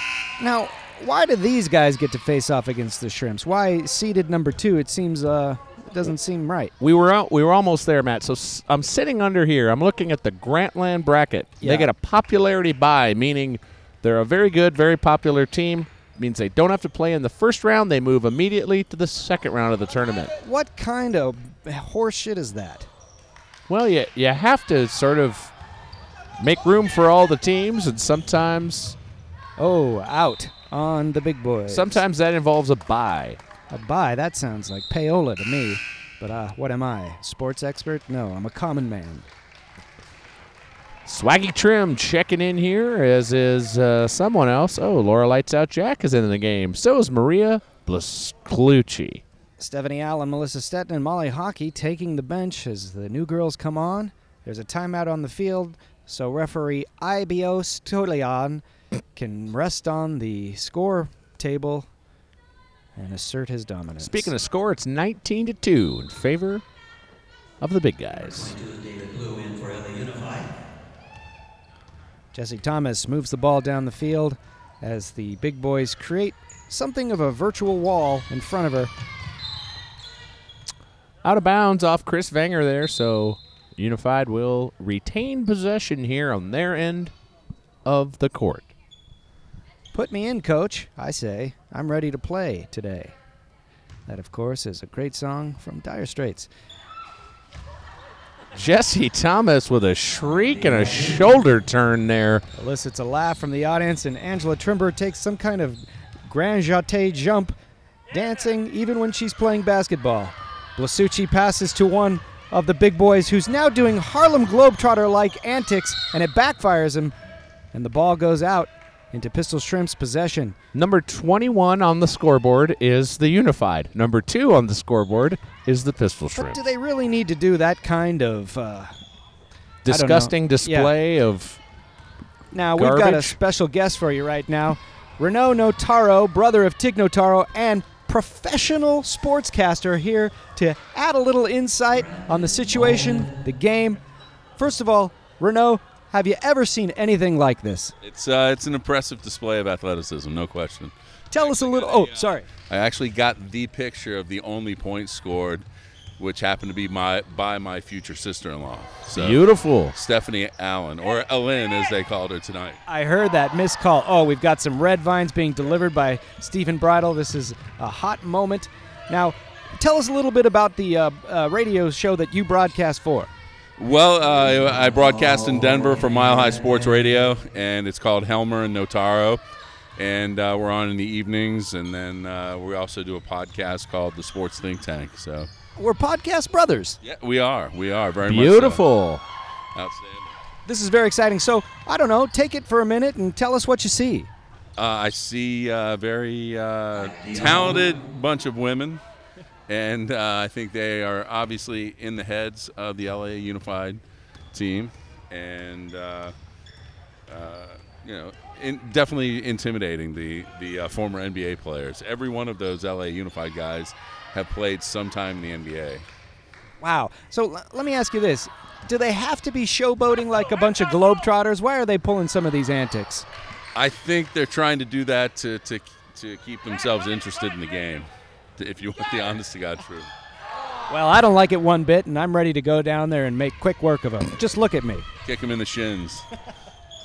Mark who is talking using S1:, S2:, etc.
S1: Now, why do these guys get to face off against the shrimps? Why seeded number two? It seems uh it doesn't seem right.
S2: We were out, we were almost there, Matt. So s- I'm sitting under here. I'm looking at the Grantland bracket.
S1: Yeah.
S2: They get a popularity buy, meaning they're a very good, very popular team. Means they don't have to play in the first round. They move immediately to the second round of the tournament.
S1: What kind of horseshit is that?
S2: Well, you, you have to sort of make room for all the teams, and sometimes
S1: Oh, out on the big boys.
S2: sometimes that involves a buy.
S1: a buy. That sounds like payola to me. But uh, what am I? Sports expert? No, I'm a common man.
S2: Swaggy Trim checking in here, as is uh, someone else. Oh, Laura Lights Out Jack is in the game. So is Maria Blasclucci.
S1: Stephanie Allen, Melissa Stetton, and Molly Hockey taking the bench as the new girls come on. There's a timeout on the field, so referee Ibios Tolian can rest on the score table and assert his dominance.
S2: Speaking of score, it's 19 to 2 in favor of the big guys.
S3: Two is David Blue in for LA Unified.
S1: Jesse Thomas moves the ball down the field as the big boys create something of a virtual wall in front of her.
S2: Out of bounds off Chris Vanger there, so Unified will retain possession here on their end of the court.
S1: Put me in, coach, I say. I'm ready to play today. That, of course, is a great song from Dire Straits.
S2: Jesse Thomas with a shriek and a shoulder turn there.
S1: elicits a laugh from the audience, and Angela Trimber takes some kind of grand jeté jump, dancing even when she's playing basketball. Blasucci passes to one of the big boys who's now doing Harlem Globetrotter like antics, and it backfires him, and the ball goes out into Pistol Shrimp's possession.
S2: Number 21 on the scoreboard is the Unified. Number 2 on the scoreboard is the Pistol
S1: But
S2: Shrimp.
S1: do they really need to do that kind of. Uh, know.
S2: Disgusting
S1: Yeah.
S2: display of
S1: Now we've got a
S2: Garbage.
S1: special guest for you right now, Renault Notaro, brother of Tig Notaro, and professional sportscaster here to add a little insight on the situation, the game. First of all, Renault, have you ever seen anything like this?
S4: It's uh, it's an impressive display of athleticism, no question.
S1: Tell us a little. Oh, sorry.
S4: I actually got the picture of the only point scored, which happened to be my by my future sister-in-law, so
S2: beautiful.
S4: Stephanie Allen or Ellen as they called her tonight.
S1: I heard that missed call. Oh, we've got some red vines being delivered by Stephen Bridle. This is a hot moment. Now, tell us a little bit about the uh, uh, radio show that you broadcast for.
S4: Well, uh, I broadcast in Denver for Mile High Sports Radio, and it's called Helmer and Notaro. And uh, we're on in the evenings, and then uh, we also do a podcast called The Sports Think Tank. So,
S1: We're podcast brothers.
S4: yeah, we are. We are very
S2: Beautiful.
S4: much so. Outstanding.
S1: This is very exciting. So, I don't know, take it for a minute and tell us what you see.
S4: Uh, I see a very uh, talented bunch of women, and uh, I think they are obviously in the heads of the LA Unified team, and uh, uh, you know, in, definitely intimidating the the uh, former NBA players. Every one of those LA Unified guys have played sometime in the NBA.
S1: Wow. So, l- let me ask you this. Do they have to be showboating like a bunch of globetrotters? Why are they pulling some of these antics?
S4: I think they're trying to do that to to, to keep themselves interested in the game. If you want the honest to God truth.
S1: Well, I don't like it one bit, and I'm ready to go down there and make quick work of them. Just look at me.
S4: kick them in the shins.